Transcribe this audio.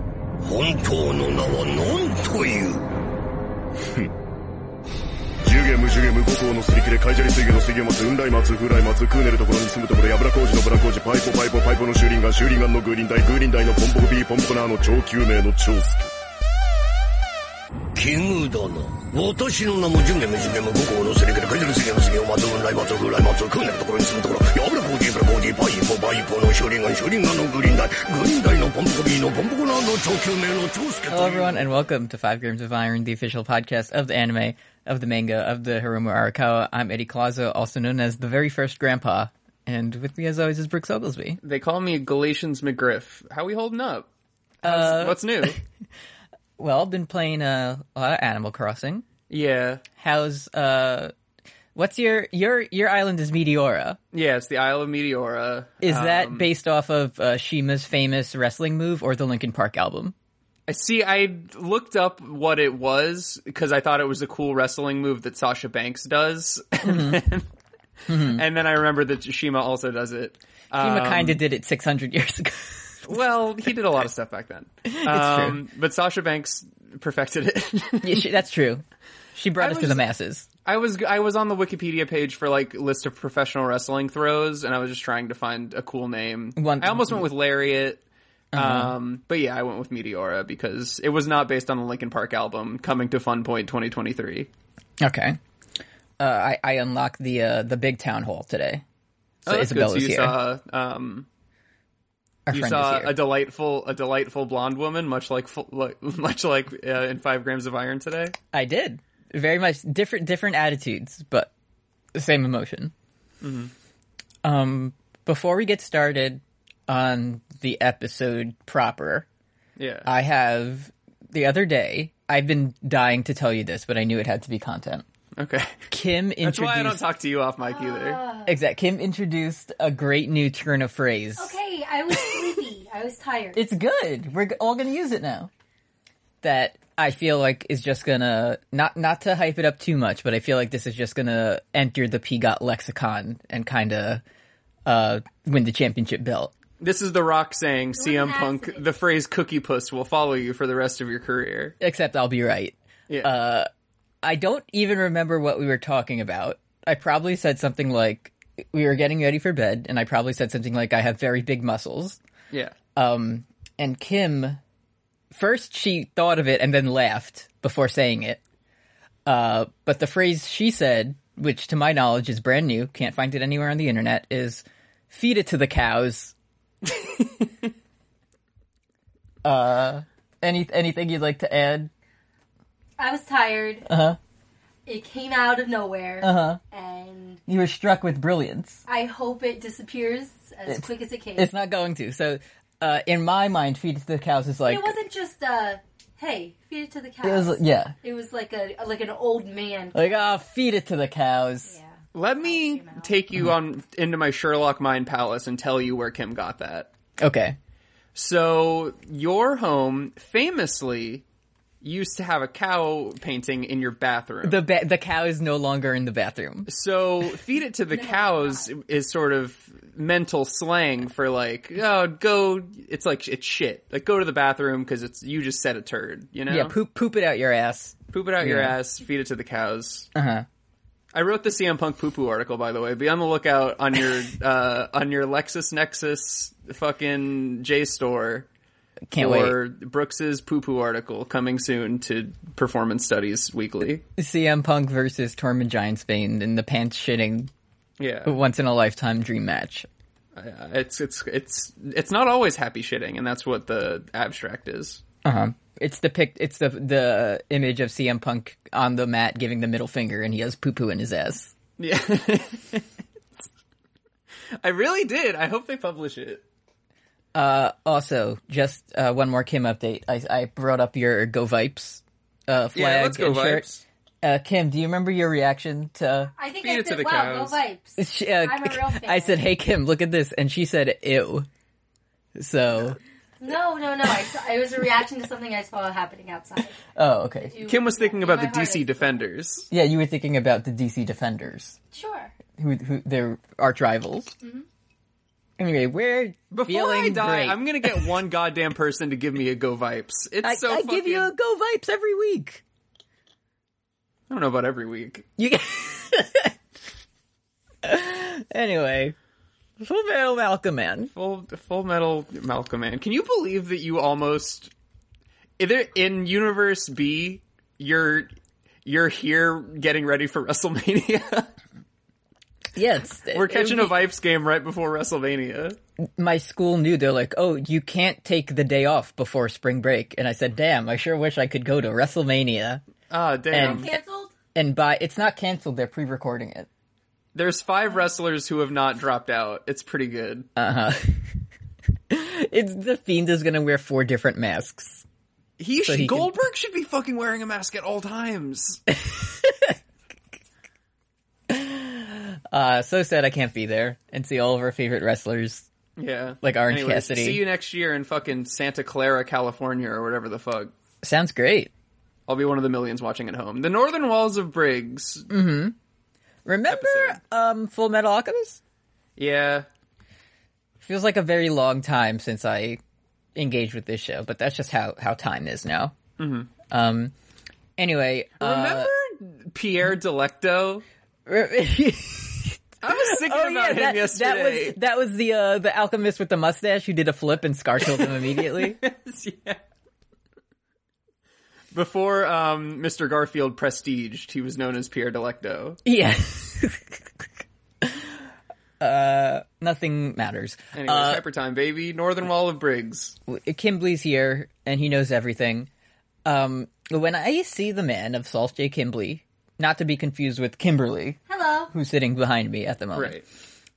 本当の名は何というジュゲムジュゲム五島のすり切れカイジャリ水魚の水魚松雲来松風来松クーネルところに住むところやぶら工事のブラ工事パイポパイポパイポの修林岩修林岩のグーリン大グーリン大のポンポコビーポンポコナーの超救命の超助奇遇だな私の名もジュンゲムジュンゲム五行のすり切れカイジャリ水魚の水魚松雲来松風来松クーネルところに住むところやぶら工事ブラ工事パイポパイポの修林岩修林岩のグリーン大グリーン大のポンポコビーのポンポコナーの超救命の超助という Hello, everyone, and welcome to Five Grams of Iron, the official podcast of the anime, of the manga, of the Hiromu Arakawa. I'm Eddie Colazo, also known as the very first grandpa, and with me, as always, is Brooks Oglesby. They call me Galatians McGriff. How we holding up? Uh, What's new? well, I've been playing uh, a lot of Animal Crossing. yeah, How's uh, what's your your your island is Meteora? yeah, it's the Isle of Meteora. Is Um, that based off of uh, Shima's famous wrestling move or the Linkin Park album? I see. I looked up what it was because I thought it was a cool wrestling move that Sasha Banks does, Mm-hmm. and then I remembered that Shima also does it. Uh, Shima Um, kind of did it 600 years ago. Well, he did a lot of stuff back then. Um, But Sasha Banks perfected it. yeah, she, that's true. She brought I us to was- the masses. I was I was on the Wikipedia page for like list of professional wrestling throws, and I was just trying to find a cool name. One- Uh-huh. I almost went with lariat, um, but yeah, I went with Meteora because it was not based on the Linkin Park album coming to Fun Point 2023. Okay. Uh, I, I unlocked the uh, the big town hall today. So Oh, that's good. Isabella's you here. saw um, Our you friend saw is here. a delightful a delightful blonde woman, much like fu- like- much like uh, in Five Grams of Iron today. I did. Very much different different attitudes, but the same emotion. Mm-hmm. Um, before we get started on the episode proper, Yeah, I have the other day. I've been dying to tell you this, but I knew it had to be content. okay. Kim That's why I don't introduced talk to you off mic either. exact. Kim introduced a great new turn of phrase. Okay, I was sleepy. I was tired. it's good. We're g- all going to use it now. That I feel like is just gonna not not to hype it up too much, but I feel like this is just gonna enter the PGOT lexicon and kind of uh, win the championship belt. This is The Rock saying CM an Punk, accident. the phrase cookie puss will follow you for the rest of your career. Except I'll be right. Yeah. Uh, I don't even remember what we were talking about. I probably said something like we were getting ready for bed, and I probably said something like I have very big muscles. yeah. Um, and Kim, first she thought of it and then laughed before saying it. Uh, but the phrase she said, which to my knowledge is brand new, can't find it anywhere on the internet, is feed it to the cows. uh, any, anything you'd like to add? I was tired. Uh Uh-huh. huh. It came out of nowhere. Uh huh. And You were struck with brilliance. I hope it disappears as quick as it came. It's not going to. So, uh, in my mind, feed it to the cows is like, it wasn't just uh, hey, feed it to the it cows. was- yeah. It was like a like an old man. Like, ah, feed it to the cows. yeah. Let me came out. take you on into my Sherlock Mind Palace and tell you where Kim got that. Okay. So, your home famously used to have a cow painting in your bathroom. The, ba- the cow is no longer in the bathroom. so, feed it to the cows is sort of mental slang for like, oh, go, it's like, it's shit. Like, go to the bathroom because it's, you just said a turd, you know? Yeah, poop poop it out your ass. Poop it out your Yeah. ass, feed it to the cows. Uh-huh. I wrote the CM Punk poo poo article, by the way. Be on the lookout on your uh, on your LexisNexis fucking JSTOR Can't or Brooks's poo poo article coming soon to Performance Studies Weekly. wait. CM Punk versus Tormund Giantsbane in the pants shitting Yeah, once in a lifetime dream match. it's it's it's it's not always happy shitting, and that's what the abstract is. Uh-huh. It's the pic it's the the image of CM Punk on the mat giving the middle finger and he has poo poo in his ass. Yeah, I really did. I hope they publish it. Uh, Also, just uh, one more Kim update. I, I brought up your Go Vipes uh, flag Yeah, let's go and shirt. vibes. Uh, Kim, do you remember your reaction to? I think Feed I it to said, the "Wow, cows. go vibes." She, uh, I'm a real fan. I said, "Hey Kim, look at this," and she said, "Ew." So, No, no, no. I saw, it was a reaction to something I saw happening outside. oh okay. You- Kim was thinking in about my the heart, DC I- Defenders. Yeah, you were thinking about the DC Defenders, Sure. who, who they're arch rivals. Anyway, we're Mm-hmm. Before feeling I die, great. I'm gonna get one goddamn person to give me a go vipes. It's I, so I fucking. give you a go vibes every week. I don't know about every week. You get. anyway, Full Metal Malcolm Man. Full Full Metal Malcolm Man. Can you believe that you almost either in Universe B you're you're here getting ready for WrestleMania. Yeah, it's, We're it- it catching would a Vipes game right before WrestleMania. be- My school knew they're like, oh, you can't take the day off before spring break, and I said, damn, I sure wish I could go to WrestleMania. Ah, damn. And- Cancelled? And by it's not canceled; they're pre-recording it. There's five wrestlers who have not dropped out. It's pretty good. Uh, It's the fiend is gonna wear four different masks. he, should, he can- Goldberg should be fucking wearing a mask at all times. Uh, so sad I can't be there and see all of our favorite wrestlers. yeah, Like Orange Anyways, Cassidy. See you next year in fucking Santa Clara, California, or whatever the fuck. Sounds great. I'll be one of the millions watching at home. The Northern Walls of Briggs. Mm. Remember, Episode. um, Full Metal Alchemist? Yeah, Feels like a very long time since I engaged with this show, but that's just how how time is now. Mm-hmm. Um. Anyway, uh, Remember Pierre Delecto? re- I was thinking oh about yeah, that, him that yesterday. was that was the uh, the alchemist with the mustache who did a flip and scar killed him immediately. yeah. Before um, Mr. Garfield prestiged, he was known as Pierre Delecto. Yeah. uh, nothing matters. Anyways, hyper time, baby. Northern Wall of Briggs. Kimbley's here and he knows everything. Um, when I see the man of Salt J. Kimbley, not to be confused with Kimberly, Hello. who's sitting behind me at the moment, Right.